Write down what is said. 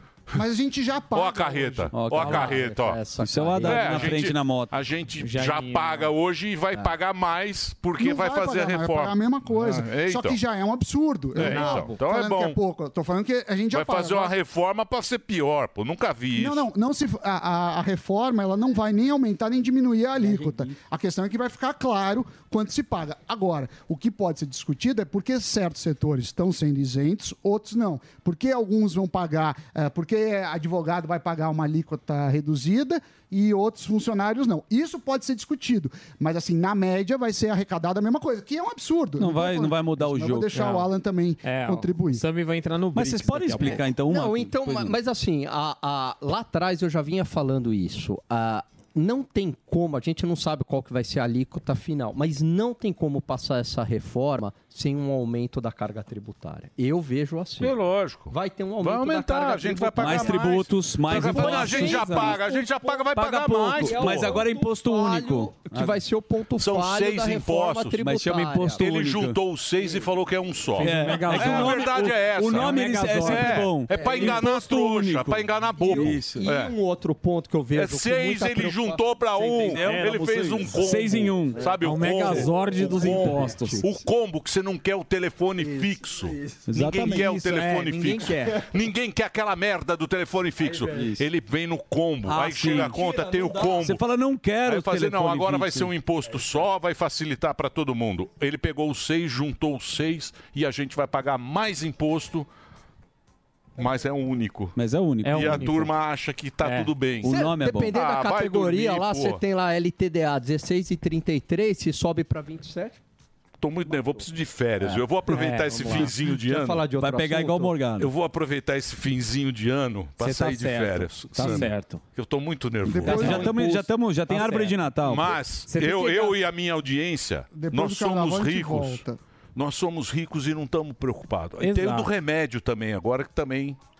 Mas a gente já Ó a paga. carreta, ó, a carreta, né? ó. Isso é o Haddad a na gente- frente na moto. A gente Já já, em- paga hoje e vai É. pagar mais porque Não vai, fazer pagar mais, a Vai reforma. pagar a mesma coisa. Ah, é, Só então. que já é um absurdo. Eu É, não então. tô Então é falando Que é bom. pouco. Eu tô falando que a gente já Vai paga. fazer Agora- uma reforma pra ser pior, pô. Nunca vi isso. Não, não, não se, a, a- a reforma ela não vai nem aumentar nem diminuir a alíquota. A questão é que vai ficar claro quanto se paga. Agora, o que pode ser discutido é por que certos setores estão sendo isentos, outros não. Por que alguns vão pagar, eh, por que advogado vai pagar uma alíquota reduzida e outros funcionários não. Isso pode ser discutido, mas assim, na média vai ser arrecadada a mesma coisa, que é um absurdo. Não Eu tô vai, não falando vai mudar isso, o mas eu jogo. É. Vou deixar É. o Alan também contribuir. Sammy vai entrar no Mas vocês podem explicar, então, uma... Não, então, ma- mas assim, a- a- lá atrás eu já vinha falando isso. A- não tem como, a gente não sabe qual que vai ser a alíquota final, mas não tem como passar essa reforma sem um aumento da carga tributária. Eu vejo assim. É lógico. Vai ter um aumento Vai da aumentar, carga a gente vai tributária. pagar mais. Tá falando, A gente já paga, a gente já paga, vai pagar mais. pô. Mas agora é imposto único. que vai ser o ponto São falho seis da reforma impostos. tributária. Ele juntou os seis e falou que é um só. Fez um É, megazord. é, a verdade O- é essa. o nome, ele- é sempre bom. É pra É. enganar a Imposto trouxa, único. pra enganar bobo. Isso. É. Um outro ponto que eu vejo. É com seis, muita ele preocupação- juntou pra Você um, entendeu? ele fez um combo. Seis em um. Sabe É o um combo? megazord O dos combo. impostos. O combo que você não quer o telefone fixo. Ninguém Exatamente. quer o Isso, é, telefone ninguém fixo. quer. Ninguém quer aquela merda do telefone fixo. Ele vem no combo, Ah, aí sim. chega a conta, Mentira, tem não o dá. combo. Você fala, não quero Aí o fazer, não, telefone agora vai fixo. ser um imposto só, vai facilitar pra todo mundo. Ele pegou os seis, juntou os seis e a gente vai pagar mais imposto. Mas é um único. Mas é único. e É a único. É. turma acha que tá tudo bem. Cê- Dependendo da Ah, vai categoria dormir, lá, pô. você tem lá LTDA 16 e 33, se sobe pra 27. Tô muito nervoso, preciso de férias. É. viu? Eu vou aproveitar É, esse vamos lá. finzinho de Quer ano. falar de outro Vai pegar assunto? igual o Morgado. Eu vou aproveitar esse finzinho de ano pra Cê tá sair de certo, férias. tá Sam. certo. Eu tô muito nervoso. Depois Tá, Já do tamo- impulso, já tamo- já tem tá árvore certo. de Natal. Mas Cê tem eu, que- eu e a minha audiência, Depois nós do carnaval somos a gente ricos. volta. Nós somos ricos e não estamos preocupados. E tem o do Exato. remédio também, agora que também